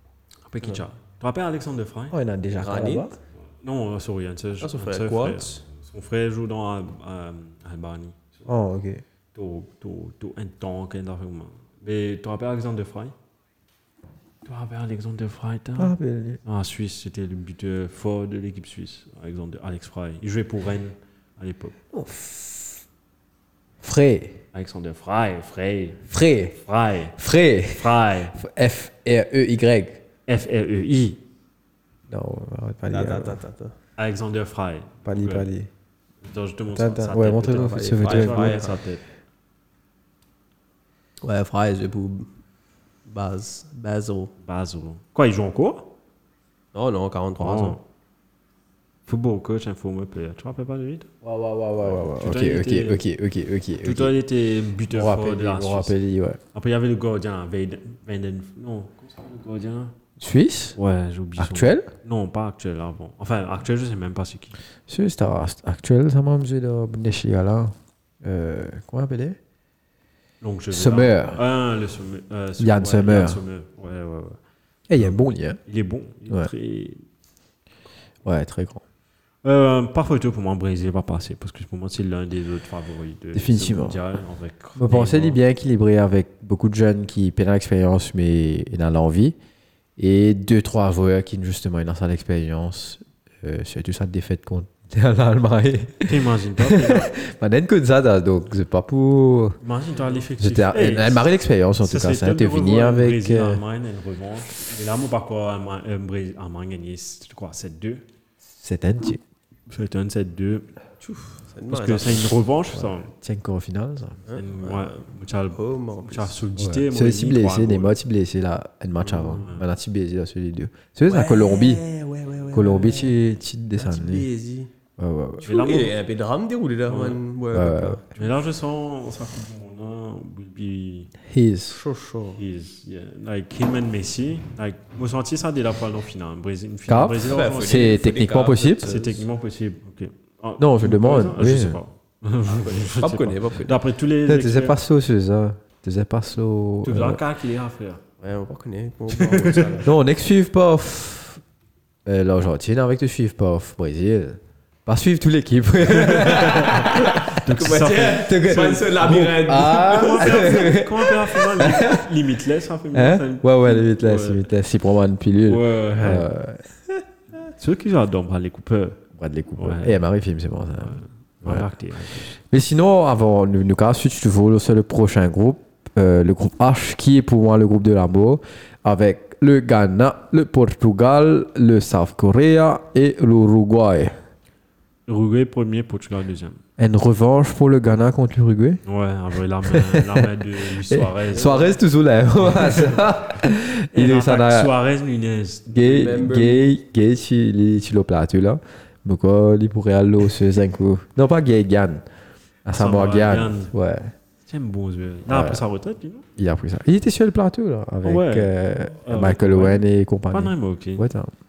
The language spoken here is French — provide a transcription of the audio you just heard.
Après, qui tu as Tu te rappelles Alexandre de Frey Oh, il en a déjà pas Granit. là-bas. Non, euh, sorry, un de ses- Ah, son un de frère ses Quartz. frères. Son frère joue dans euh, euh, Albanie. Oh, ok. tout, tout, tout un temps qu'il a fait. Mais tu te rappelles Alexandre de Frey Tu te rappelles Alexandre de Frey t'as- Ah, ben, En Suisse, c'était le buteur fort de l'équipe suisse, Alexandre, Alex Frey. Il jouait pour Rennes à l'époque. Fré. Alexandre Frey, Frey, Fré. Frey, Fré. Frey, E F-R-E-Y. F-R-E-I. Non, arrête, pas Attends, lire. attends, attends. Alexander Frey. Pas lire, Ouais. pas lire. Attends, je te montre Attends, sa- sa ouais, tête, montre-nous peut-être. ce vidéo. Ouais, ouais, sa tête. Ouais, frère, j'ai pour base. Basil. Basel. Quoi, il joue encore Non, non, 43 Oh. ans. Football coach and former player. euh, Tu te rappelles pas de lui toi Ouais, ouais, ouais, ouais, ouais, ouais. Tout Ok, le temps, il ok, ok, ok, ok. Tout le temps, il était buteur On fort rappelle, de la on Suisse. rappelle, ouais. Après, il y avait le gardien, Vaden. Vaden- Non, comment s'appelle le gardien Suisse Ouais, j'ai oublié. son nom. Actuel Non, pas actuel, avant. Enfin, actuel, je sais même pas c'est qui. Suisse, t'as- actuel, ça m'a amusé de Bundesliga là. Euh, Comment appeler Donc, je vais Sommer. là. Ah, le Sommer. Euh, Sommer, Yann ouais, Sommer. Yann Sommer. Ouais, ouais, ouais. Eh, il y a un bon lien. Il est bon. Il est Ouais. très- Ouais, très grand. Euh, par photo, pour moi, Brésil va passer parce que pour moi, c'est l'un des autres favoris de Définitivement. ce mondial. Avec Vous pensez bien équilibré avec beaucoup de jeunes qui peinent à l'expérience mais dans l'envie et deux trois joueurs qui justement dans cette expérience euh, surtout sa défaite contre l'Allemagne. Imagine-toi, t'es- Manen comme ça là, donc c'est pas pour imagine-toi l'effectif. c'était un- Hey, un- un marré d'expérience en tout cas Ça, c'est ça top de te venir revoir le avec Brésil, euh, l'Allemagne, une revanche. Et là, mon parcours Allemagne, euh, Brésil- Allemagne gagné, c'est quoi, 7-2 cet anti C'est un 7-2. C'est une Parce marée, que ça. c'est une revanche, ça. tiens encore au final ça. C'est une- Ouais, Mouchal- Hein? Oh, mon Mouchal soudité, Ouais. moi, Celui-ci il dit, trois blessé, goals. Neymar blessé là un match avant. Maintenant tu blessé là celui deux. Celui la Colombie. Ouais, ouais, ouais, ouais. Colombie tu tu descends. Petit Ouais baiser. ouais ouais. Mais là, moi- Il y a un peu de rame déroulé là, man. Ouais, Ouais, ouais. ouais. Mais là, je sens, on s'en fout du monde, hein, will be- His. Chaud, chaud. is, yeah, like him and Messi, like, moi, j'ai senti ça dès la finale en finale. Brésil, une finale Cap. Brésil, Bah, en- faut- C'est faut techniquement des possible. cartes. c'est techniquement possible. ok. Ah, Non, je vous demande, connaissez Ah, Je oui. sais pas. Pas Je me sais pas. connaît, pas me connaît. D'après tous les. Tu faisais experts- pas ça, c'est ça. Tu faisais pas ça. Tout euh, le cas qu'il est à faire. Ouais, on pas connaît. On va- ça, là. Non, on n'est que suivre pas f- euh, l'Argentine avec te suivre pas f- Brésil. Pas suivre toute l'équipe. Hein? Donc, Comment ça dire fait- C'est pas une seule labyrinthe. ah, Comment faire- comment faire un final lim- limitless, un peu hein? Ouais, ouais, le vitesse, le vitesse. C'est pour moi une pilule. Ouais. Euh, Ceux qui adorent Bradley Cooper. Bradley Cooper. Ouais. Et Marie Film, c'est bon ça. Ouais. Remarquez. Mais sinon, avant nous, nous casser, tu vois, c'est le prochain groupe, euh, le groupe H, qui est pour moi le groupe de l'amour, avec le Ghana, le Portugal, le South Korea et l'Uruguay. Uruguay premier, Portugal deuxième. Une revanche pour le Ghana contre l'Uruguay Ouais, avec la main, la main de Luis Suarez. Suarez toujours là. ouais, ça. Et Il est ça l'attaque là. Suarez Nunez. Gay, Remember gay, gay, tu l'es sur le plateau là. Donc, euh, il pourrait aller au ce cinq coups. Non, pas gay, Gan. À Samoa Samoa Gyan. Ouais, J'aime bon ce gars. Non, après sa retraite, puis non. il a pris ça. Il était sur le plateau là, avec Ouais. euh, Euh, Michael ouais. Owen et Pas compagnie. non, mais ok. Ouais, attends.